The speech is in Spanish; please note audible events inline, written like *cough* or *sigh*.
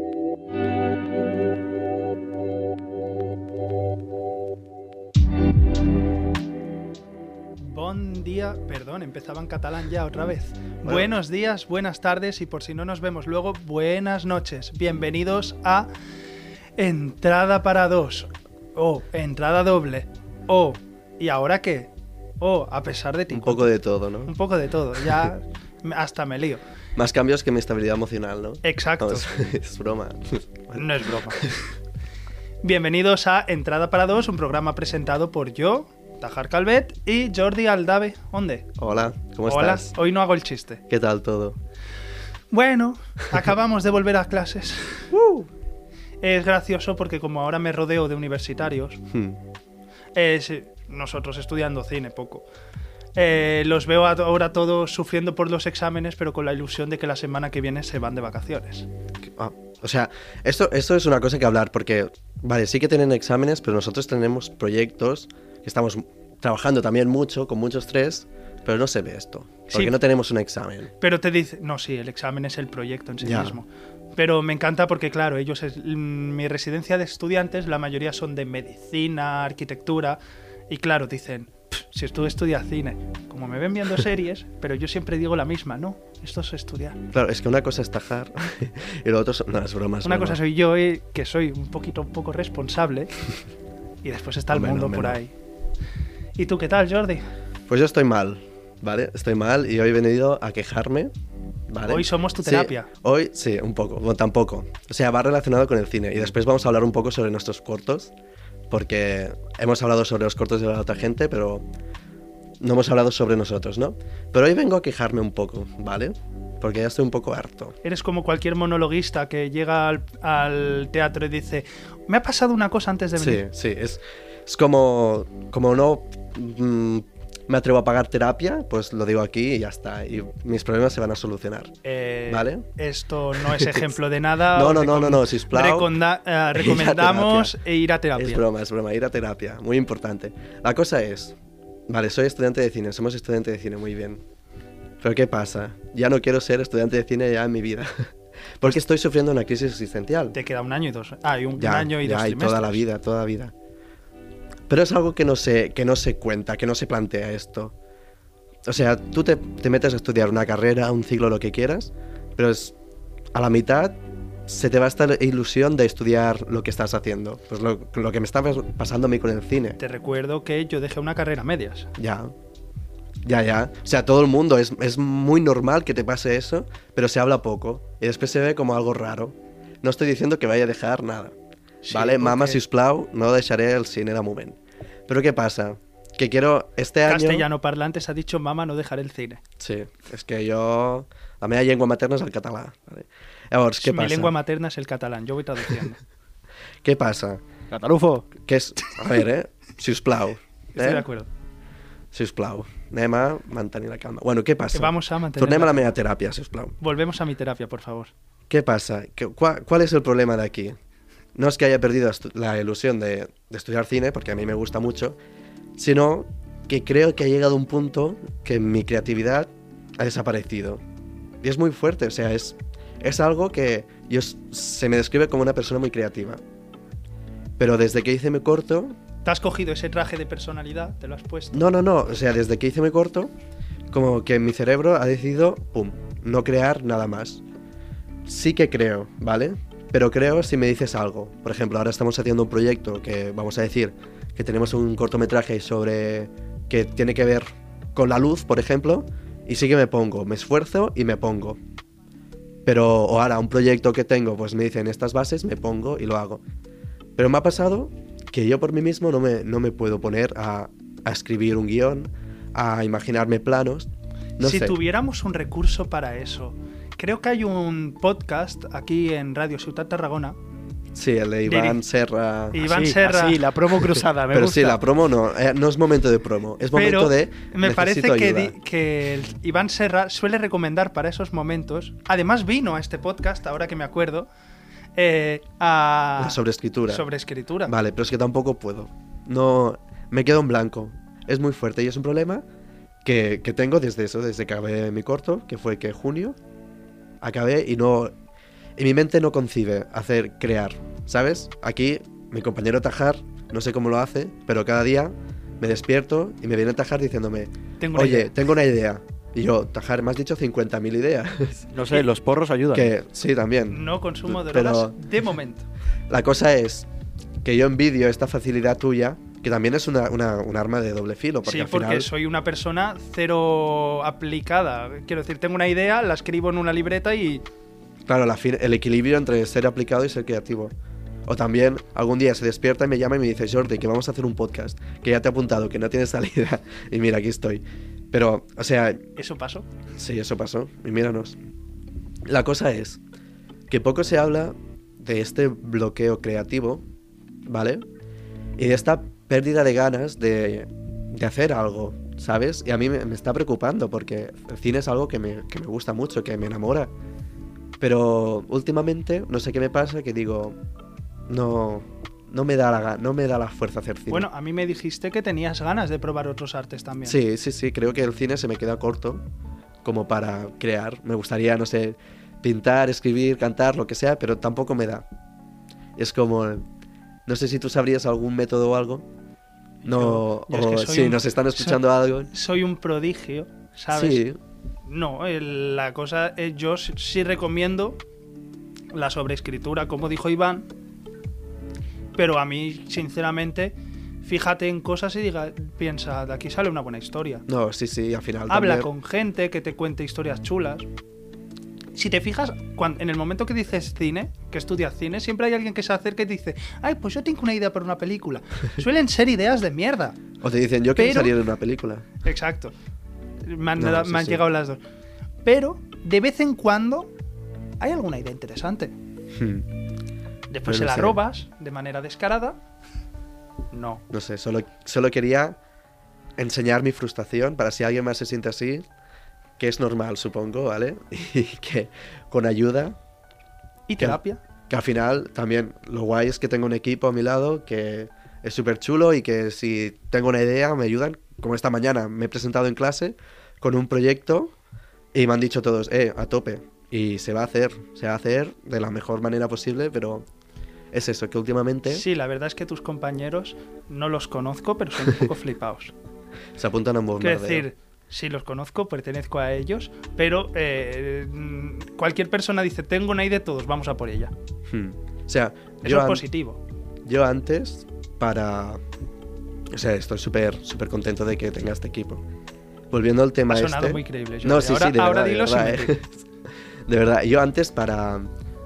Buen día, perdón, empezaba en catalán ya Mm. otra vez. Buenos días, buenas tardes y por si no nos vemos luego, buenas noches. Bienvenidos a Entrada para dos o Entrada doble o ¿y ahora qué? O a pesar de ti. Un poco de todo, *laughs* ¿no? Un poco de todo, ya *laughs* hasta me lío. Más cambios que mi estabilidad emocional, ¿no? Exacto. No, es, *laughs* es broma. No es broma. Bienvenidos a Entrada para dos, un programa presentado por yo, Tajar Calvet y Jordi Aldave. ¿Dónde? Hola, ¿cómo Hola, estás? hoy no hago el chiste. ¿Qué tal todo? Bueno, acabamos de volver a clases. Es gracioso porque como ahora me rodeo de universitarios, Hmm. es, nosotros estudiando cine poco, eh, los veo a- ahora todos sufriendo por los exámenes, pero con la ilusión de que la semana que viene se van de vacaciones. Ah, o sea, esto, esto es una cosa que hablar porque, vale, sí que tienen exámenes, pero nosotros tenemos proyectos que estamos trabajando también mucho, con mucho estrés, pero no se ve esto. Porque Sí. no tenemos un examen. Pero te dice, no, sí, el examen es el proyecto en sí Ya. mismo. Pero me encanta porque, claro, ellos, es, mm, mi residencia de estudiantes, la mayoría son de medicina, arquitectura, y claro, dicen, "Pf, si tú estudias cine, como me ven *laughs* viendo series, pero yo siempre digo la misma, no, esto es estudiar. Claro, es que una cosa es tajar *laughs* y lo otro son las bromas. Una cosa soy yo, eh, que soy un poquito un poco responsable, y después está el Hombre, no, mundo hombre, por no. ahí. ¿Y tú qué tal, Jordi? Pues yo estoy mal, ¿vale? Estoy mal y hoy he venido a quejarme, ¿vale? Hoy somos tu Sí, terapia. hoy sí, un poco, bueno, tampoco. O sea, va relacionado con el cine y después vamos a hablar un poco sobre nuestros cortos, porque hemos hablado sobre los cortos de la otra gente, pero no hemos hablado sobre nosotros, ¿no? Pero hoy vengo a quejarme un poco, ¿vale? Porque ya estoy un poco harto. Eres como cualquier monologuista que llega al, al teatro y dice, me ha pasado una cosa antes de Sí, venir. sí, es, es como, como no mm, me atrevo a pagar terapia, pues lo digo aquí y ya está, y mis problemas se van a solucionar. Eh, Vale. Esto no *laughs* es ejemplo de nada. No, no, no, Recom- no, no, sisplau. *laughs* reconda- eh, recomendamos terapia. e ir a terapia. Es broma, es broma, ir a terapia, muy importante. La cosa es, vale, soy estudiante de cine, somos estudiante de cine, muy bien. Pero ¿qué pasa? Ya no quiero ser estudiante de cine ya en mi vida. *laughs* Porque estoy sufriendo una crisis existencial. Te queda un año y dos. Ah, y un, un Ya, año y ya, dos y trimestres. toda la vida, toda la vida. Pero es algo que no se, que no se cuenta, que no se plantea esto. O sea, tú te, te metes a estudiar una carrera, un ciclo, lo que quieras, pero es a la mitad se te va esta ilusión de estudiar lo que estás haciendo. Pues lo, lo que me está pas- pasando a mí con el cine. Te recuerdo que yo dejé una carrera a medias. Ya. Ya, ya. O sea, todo el mundo, es, es muy normal que te pase eso, pero se habla poco. Y después se ve como algo raro. No estoy diciendo que vaya a dejar nada. Sí, vale, mama, porque si us plau, no deixaré el cine de moment. Però què passa? Que quiero este año... Castellano parlantes ha dicho, mamá, no dejaré el cine. Sí, és que jo... La meva llengua materna és el català. Vale? Llavors, què Mi passa? lengua materna es el catalán, yo voy *laughs* traduciendo. Què passa? Catalufo. Que és... A veure, eh? Si us plau. *laughs* Estoy de Eh? acuerdo. Si us plau. Anem a mantenir la calma. Bueno, què passa? Vamos a mantener Tornem la- a la meva teràpia, si us plau. Volvemos a mi terapia, por favor. ¿Qué pasa? ¿Qué- cua- ¿Cuál es el problema de aquí? No es que haya perdido estu- la ilusión de, de estudiar cine, porque a mí me gusta mucho, sino que creo que ha llegado un punto que mi creatividad ha desaparecido. Y es muy fuerte, o sea, es, es algo que yo, s- se me describe como una persona muy creativa. Pero desde que hice mi corto, Te has cogido ese traje de personalidad, te lo has puesto. no, no, no. O sea, desde que hice mi corto, como que mi cerebro ha decidido, pum, no crear nada más. Sí que creo, ¿vale? Pero creo si me dices algo. Por ejemplo, ahora estamos haciendo un proyecto que, vamos a decir, que tenemos un cortometraje sobre. que tiene que ver con la luz, por ejemplo, y sí que me pongo, me esfuerzo y me pongo. Pero, o ahora, un proyecto que tengo, pues me dicen estas bases, me pongo y lo hago. Pero me ha pasado que yo por mí mismo no me, no me puedo poner a, a escribir un guión, a imaginarme planos. No si sé. tuviéramos un recurso para eso. Creo que hay un podcast aquí en Radio Ciutat Tarragona Sí, el de Iván Diri. Serra. Y- Iván Así, Serra. así, ah, la promo cruzada, me Pero gusta. sí, la promo no. eh, no es momento de promo. Es momento Pero de. me necesito parece que, ayuda. di- que el Iván Serra suele recomendar para esos momentos, además vino a este podcast, ahora que me acuerdo, eh, a... La *laughs* sobreescritura. sobreescritura. Vale, pero es que tampoco puedo. No. Me quedo en blanco. Es muy fuerte y es un problema que, que tengo desde eso, desde que acabé mi corto, que fue que junio. Acabé y no. Y mi mente no concibe hacer crear, ¿sabes? Aquí, mi compañero Tajar, no sé cómo lo hace, pero cada día me despierto y me viene Tajar diciéndome: Tengo una Oye, idea. tengo una idea. Y yo, Tajar, me has dicho 50.000 ideas. No sé, los porros ayudan. que ¿eh? sí, también. no consumo pero- drogas de momento. La cosa es que yo envidio esta facilidad tuya, que también es una, una- un arma de doble filo. Porque sí, al porque final, soy una persona cero aplicada. Quiero decir, tengo una idea, la escribo en una libreta y Claro, la fi- el equilibrio entre ser aplicado y ser creativo. O también algún día se despierta y me llama y me dice, Jordi, que vamos a hacer un podcast, que ya te he apuntado, que no tienes salida. *laughs* Y mira, aquí estoy. Pero, o sea, eso pasó. Sí, eso pasó. Y míranos. La cosa es que poco se habla de este bloqueo creativo, ¿vale? Y de esta pérdida de ganas de, de hacer algo, ¿sabes? Y a mí me, me está preocupando porque el cine es algo que me, que me gusta mucho, que me enamora. Pero últimamente, no sé qué me pasa, que digo, no, no, me, da la, ga- no me da la fuerza hacer cine. Bueno, a mí me dijiste que tenías ganas de probar otros artes también. Sí, sí, sí, creo que el cine se me queda corto como para crear. Me gustaría, no sé, pintar, escribir, cantar, lo que sea, pero tampoco me da. Es como, no sé si tú sabrías algún método o algo. No, Yo- yo es que o soy si un- *laughs* nos están soy- escuchando algo. Soy un prodigio, ¿sabes? Sí, No, eh, la cosa es, yo s- sí recomiendo la sobreescritura, como dijo Iván, pero a mí, sinceramente, fíjate en cosas y diga, piensa, de aquí sale una buena historia. no, sí, sí, al final. Habla también- con gente que te cuente historias chulas. Si te fijas, cuan- en el momento que dices cine, que estudias cine, siempre hay alguien que se acerca y te dice, ay, pues yo tengo una idea para una *laughs* película. Suelen ser ideas de mierda. O te dicen, yo quiero Pero- salir en *laughs* una película. Exacto. Me han, No, dado- sí, me han sí. llegado las dos. Pero, de vez en cuando, hay alguna idea interesante. Hmm, Después Puede se la ser. robas de manera descarada. No. No sé, solo, solo quería enseñar mi frustración para si alguien más se siente así, que es normal, supongo, ¿vale? *laughs* Y que con ayuda ¿Y ¿Qué? terapia? Que al final también lo guay es que tengo un equipo a mi lado que es súper chulo y que si tengo una idea me ayudan. Como esta mañana me he presentado en clase con un proyecto y me han dicho todos, eh, a tope. Y se va a hacer, se va a hacer de la mejor manera posible, pero es eso, que últimamente Sí, la verdad es que tus compañeros no los conozco, pero son un *laughs* poco flipados. se apuntan a un Quiero bombardeo. decir, sí los conozco, pertenezco a ellos, pero eh, mm, cualquier persona dice, tengo una idea, todos vamos a por ella. Hmm. O sea, Eso yo es an- positivo. Yo antes, para... O sea, estoy súper, súper contento de que tenga este equipo. Volviendo al tema Ha sonado este... muy creíble. No, Jordi. sí, eh, ahora, sí, de ahora verdad, de dilo sin verdad, mentir. ¿eh? *laughs* De verdad, yo antes para,